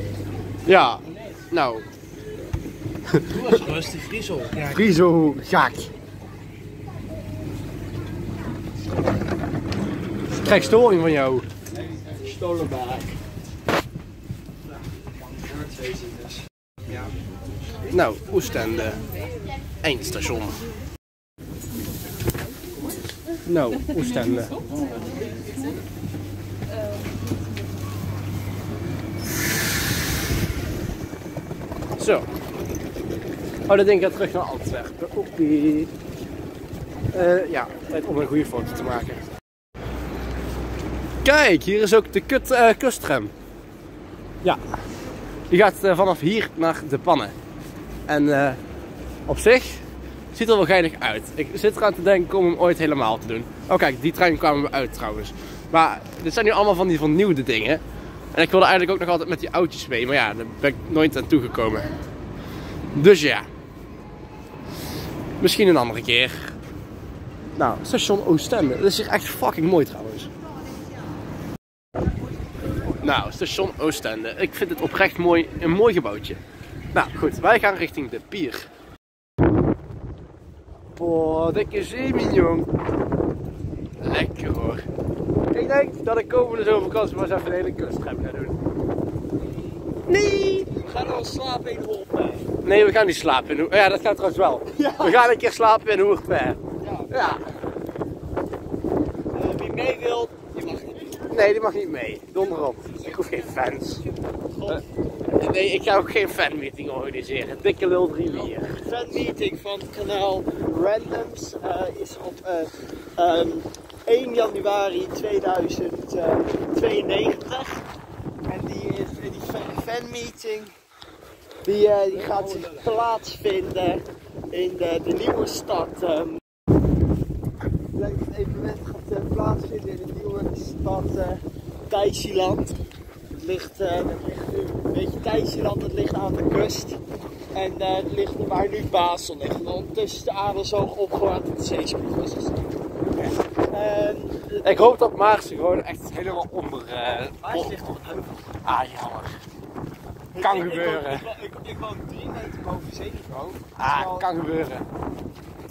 Ja, nou. Rustig, Friesel. Ja, Friso, gak. Ik krijg storing van jou. Stolenbaak. Nou, Oostende. Eindstation. Nou, Oostende. Zo. Oh, dan denk ik terug naar Antwerpen. Oké. Eh, ja, tijd om een goede foto te maken. Kijk, hier is ook de kut, eh, kusttram. Ja. Die gaat eh, vanaf hier naar de pannen. En op zich ziet er wel geinig uit. Ik zit eraan te denken om hem ooit helemaal te doen. Oh kijk, die trein kwamen we uit trouwens. Maar dit zijn nu allemaal van die vernieuwde dingen. En ik wilde eigenlijk ook nog altijd met die oudjes mee. Maar ja, daar ben ik nooit aan toegekomen. Dus ja. Misschien een andere keer. Nou, station Oostende. Dat is hier echt fucking mooi trouwens. Nou, station Oostende. Ik vind het oprecht mooi, een mooi gebouwtje. Nou goed, wij gaan richting de pier. Boah, dikke zeemin jong. Lekker hoor. Ik denk dat ik komende zomervakantie maar eens even een hele kusttrip ga doen. Nee! We gaan al slapen in Holpijn. Nee, we gaan niet slapen in Hoer- Ja, dat gaat trouwens wel. We gaan een keer slapen in Hoerper. Ja. Eh, wie mee wil, die mag niet. Nee, die mag niet mee. Donder op. Ik hoef geen fans. Eh, nee, ik ga ook geen fanmeeting organiseren. Dikke lul 3 hier. fanmeeting van het kanaal Randoms eh, is op ehm, 1 januari 2092. En die, fanmeeting die, die gaat zich plaatsvinden in de, de nieuwe stad. Ehm. Het evenement gaat eh, plaatsvinden in de nieuwe stad eh Thijsieland. Het ligt, eh, dat ligt nu een beetje Thijsieland, dat ligt aan de kust. En het ligt waar nu Basel ligt. En ondertussen is de Adelzoog opgewarmd en de het. En het Ik hoop dat Maarsen gewoon echt helemaal onder. Maas ligt op een heuvel. Ah, jammer. Kan gebeuren. Ik, ik, ik, ik woon drie meter boven zeeniveau. Ah, kan gebeuren.